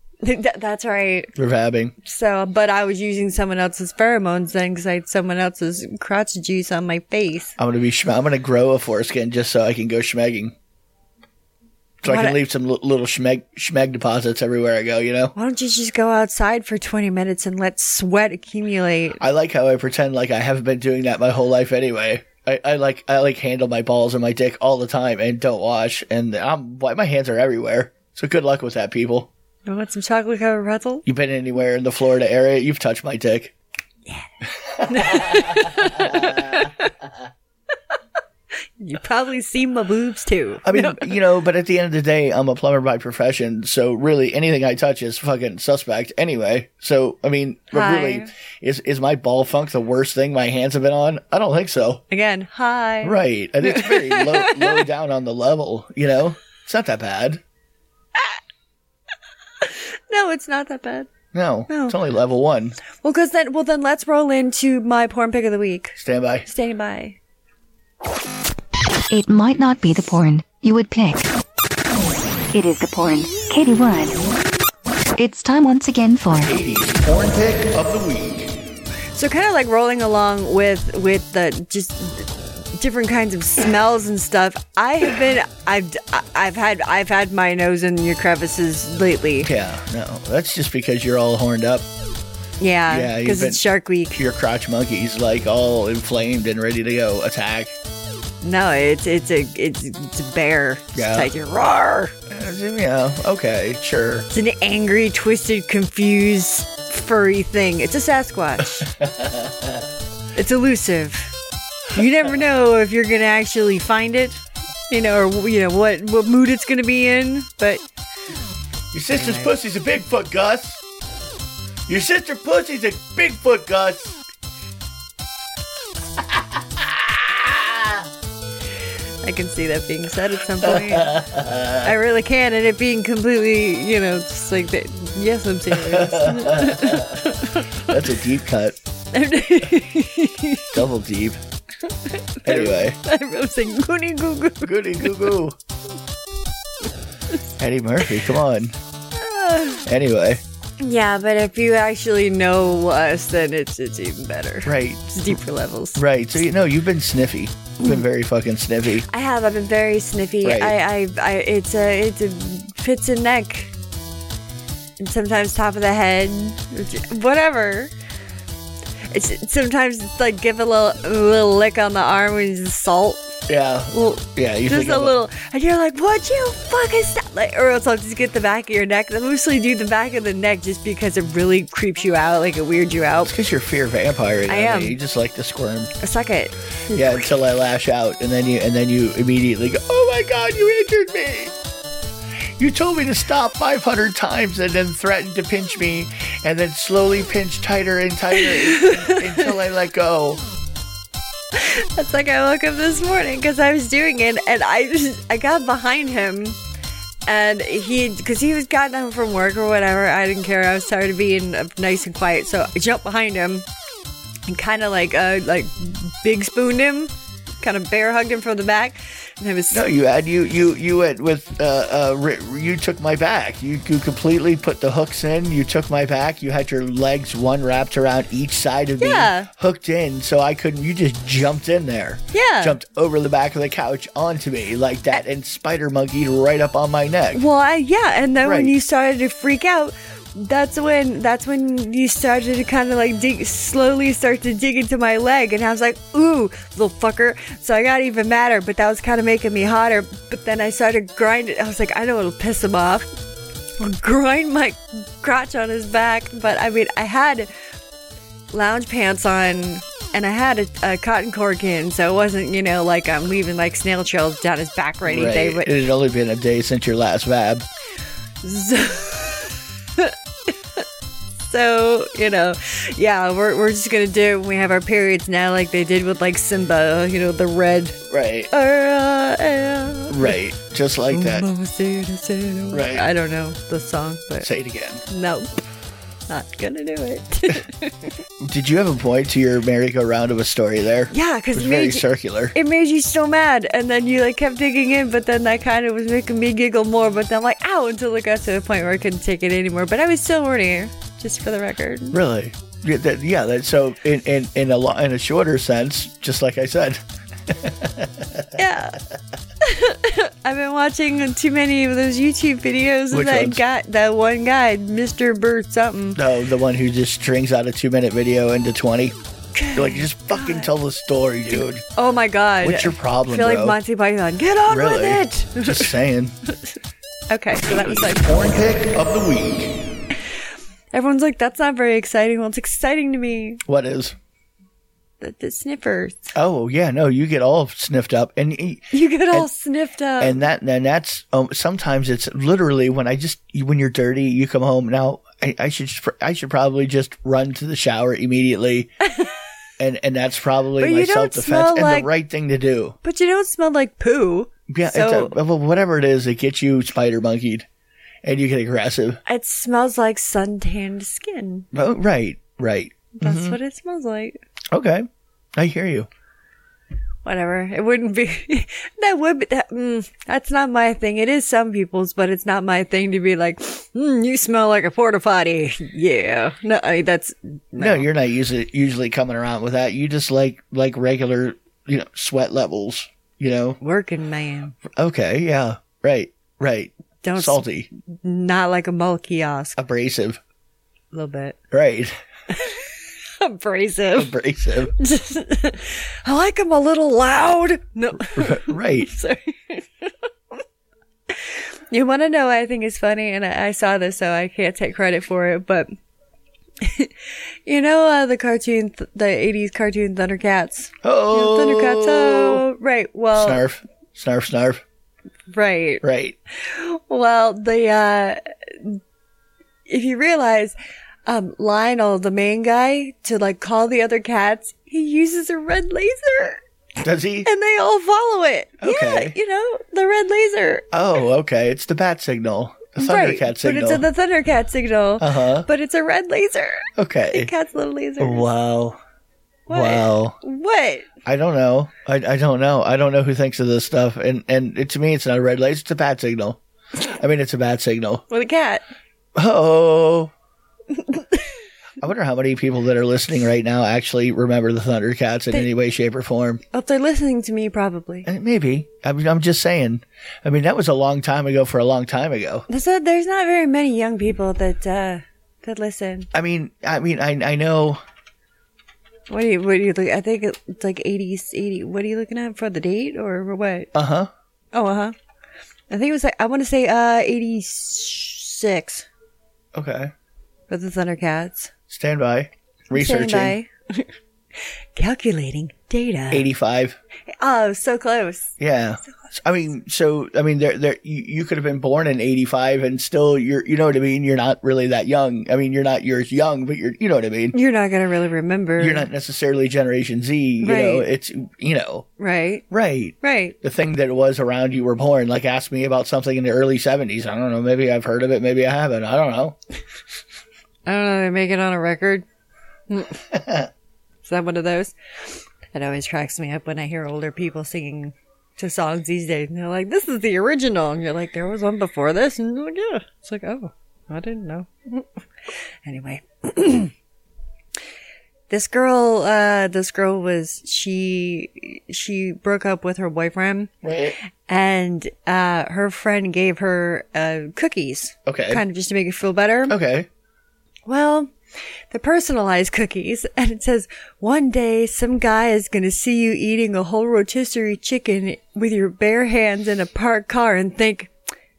Th- that's right. We're vabbing. So, but I was using someone else's pheromones then because I had someone else's crotch juice on my face. I'm gonna be. Schm- I'm gonna grow a foreskin just so I can go schmegging. So I Why can not- leave some l- little schmeg schmeg deposits everywhere I go. You know. Why don't you just go outside for 20 minutes and let sweat accumulate? I like how I pretend like I haven't been doing that my whole life anyway. I, I like I like handle my balls and my dick all the time and don't wash and I'm why my hands are everywhere. So good luck with that, people. You want some chocolate covered pretzel? You've been anywhere in the Florida area, you've touched my dick. You probably see my boobs too. I mean, you know, but at the end of the day, I'm a plumber by profession, so really anything I touch is fucking suspect anyway. So, I mean, but Hi. really, is is my ball funk the worst thing my hands have been on? I don't think so. Again, hi. Right, and it's very low, low down on the level. You know, it's not that bad. No, it's not that bad. No, it's only level one. Well, cause then, well then, let's roll into my porn pick of the week. Stand by. Stand by. It might not be the porn you would pick. It is the porn Katie would. It's time once again for 80s porn pick of the week. So kind of like rolling along with with the just different kinds of smells and stuff. I have been, I've, I've had, I've had my nose in your crevices lately. Yeah, no, that's just because you're all horned up. Yeah, Yeah, you've because been- it's Shark Week. Your crotch monkey's like all inflamed and ready to go attack. No, it's it's a it's, it's a bear. Yeah. It's like a roar. Uh, Yeah, okay, sure. It's an angry, twisted, confused, furry thing. It's a Sasquatch. it's elusive. You never know if you're gonna actually find it, you know, or you know what what mood it's gonna be in. But Your sister's pussy's a Bigfoot, Gus. Your sister pussy's a Bigfoot, Gus. I can see that being said at some point. I really can, and it being completely, you know, just like that. Yes, I'm serious. That's a deep cut, double deep. Anyway, I'm saying goody goo goo. goody goo goo. Eddie Murphy, come on. Anyway, Yeah, but if you actually know us, then it's it's even better. right, It's deeper levels. right. So you know you've been sniffy. You've been very fucking sniffy. I have. I've been very sniffy. Right. I, I, I, it's a, it's a pits and neck, and sometimes top of the head, which- whatever. It's sometimes it's like give a little, a little lick on the arm with just salt. Yeah, Little- yeah. You just think a I'm little, and you're like, "What you fucking stop?" Like, or else I'll just get the back of your neck. I mostly do the back of the neck just because it really creeps you out, like it weirds you out. Because you're fear vampire. You I know, am. You just like to squirm. Suck it. Yeah, until I lash out, and then you and then you immediately go, "Oh my God, you injured me! You told me to stop 500 times, and then threatened to pinch me, and then slowly pinch tighter and tighter until I let go." It's like I woke up this morning because I was doing it, and I just I got behind him, and he because he was gotten home from work or whatever. I didn't care. I was tired of being uh, nice and quiet, so I jumped behind him and kind of like uh like big spooned him, kind of bear hugged him from the back, and I was No, you had you you you went with uh, uh ri- you took my back. You you completely put the hooks in. You took my back. You had your legs one wrapped around each side of Yeah. me, hooked in, so I couldn't. You just jumped in there. Yeah. jumped over the back of the couch onto me like that, and spider monkeyed right up on my neck. Well, I, yeah, and then Right. when you started to freak out, that's when that's when you started to kind of like dig slowly start to dig into my leg, and I was like, "Ooh, little fucker!" So I got even madder, but that was kind of making me hotter. But then I started grinding. I was like, "I know it'll piss him off." I'll grind my crotch on his back, but I mean, I had lounge pants on and I had a, a cotton cord in, so it wasn't, you know, like I'm leaving like snail trails down his back or Right. anything. But It had only been a day since your last vab. So, you know, yeah, we're, we're just gonna do it when we have our periods now, like they did with like Simba, you know, the red. Right. Uh, uh, Right. Just like that. Mama said I said I would. Right. I don't know the song, but Say it again. nope. Not gonna do it. Did you have a point to your merry-go-round of a story there? yeah, It because was it very made, you, circular. it made you so mad, and then you like kept digging in, but then that kind of was making me giggle more. But then I'm like, ow, until it got to the point where I couldn't take it anymore. But I was still horny, just for the record. Really? Yeah. That, yeah that, so in, in, in a lo- in a shorter sense, just like I said. Yeah. I've been watching too many of those YouTube videos Which and that ones? guy that one guy, Mr. Bird something. No, the one who just strings out a two-minute video into twenty. You're like, just fucking tell the story, dude. Oh my god. What's your problem, I feel bro? like Monty Python. Get on Really? with Just saying. it. Okay, so that was like Porn pick of the week. everyone's like, that's not very exciting. Well it's exciting to me. What is? the, the sniffers. Oh yeah, no, you get all sniffed up, and You get all sniffed up. and that and that's um, sometimes it's literally when I just when you're dirty, you come home. Now I, I should I should probably just run to the shower immediately, and and that's probably But my you don't self defense smell and like- the right thing to do. but you don't smell like poo. Yeah, So- it's a, well, whatever it is, it gets you spider monkeyed, and you get aggressive. It smells like suntanned skin. Oh, right, right, That's Mm-hmm. what it smells like. okay, I hear you. Whatever. It wouldn't be. that would be. That, mm, that's not my thing. It is some people's, but it's not my thing to be like, mm, you smell like a porta potty. yeah. No, I mean, that's. No, you're not usually usually coming around with that. You just like like regular, you know, sweat levels. You know, Working man. okay, yeah, right, right. Don't. Salty. Salty, Not like a mall kiosk. abrasive, A little bit. right? Abrasive. Abrasive, I like them a little loud. No. right? Sorry. you want to know what I think is funny, and I, I saw this, so I can't take credit for it, but you know uh, the cartoon, th- the '80s cartoon Thundercats. Oh, Thundercats. Oh, right. Well, snarf, snarf, snarf. right. Right, Well, the uh, if you realize, um, Lionel, the main guy, to like call the other cats, he uses a red laser, does he? and they all follow it. Yeah, Okay. you know the red laser. Oh, okay. It's the bat signal, the Thundercat signal. But it's a, the Thundercat signal. Uh-huh. But it's a red laser. okay. Cat's little laser. Oh, Wow. What? Wow. What? I don't know. I, I don't know. I don't know who thinks of this stuff. And and it, to me, it's not a red light. It's a bad signal. I mean, it's a bad signal. With a cat. Oh. I wonder how many people that are listening right now actually remember the Thundercats in any way, shape, or form. Oh, they're listening to me, probably. And Eh, maybe. I mean, I'm just saying. I mean, that was a long time ago for a long time ago. So there's not very many young people that uh, that listen. I mean, I mean, I I know. What do you what do you look? I think it's like 80s, 80. What are you looking at for the date or for what? Uh huh. Oh, uh huh. I think it was like I want to say uh 86 Okay. for the Thundercats. Stand by. Researching. Standby. Calculating data. 85. Oh, so close. Yeah. I mean, so I mean, there, there, you, you could have been born in '85 and still you're, you know what I mean. You're not really that young. I mean, you're not you're young, but you're, you know what I mean. You're not gonna really remember. You're not necessarily Generation Z. You know, Right. it's you know, right. right. Right. The thing that was around you were born. Like, ask me about something in the early '70s. I don't know. Maybe I've heard of it. Maybe I haven't. I don't know. I don't know. They make it on a record. Is that one of those? It always cracks me up when I hear older people singing to songs these days, and they're like, "This is the original," and you're like, "There was one before this," and they're like, yeah, it's like, "Oh, I didn't know." anyway, this girl, uh, this girl was she she broke up with her boyfriend, Right. and uh, her friend gave her uh, cookies, Okay. kind of just to make her feel better. Okay. Well, the personalized cookies, and it says, one day some guy is going to see you eating a whole rotisserie chicken with your bare hands in a parked car and think,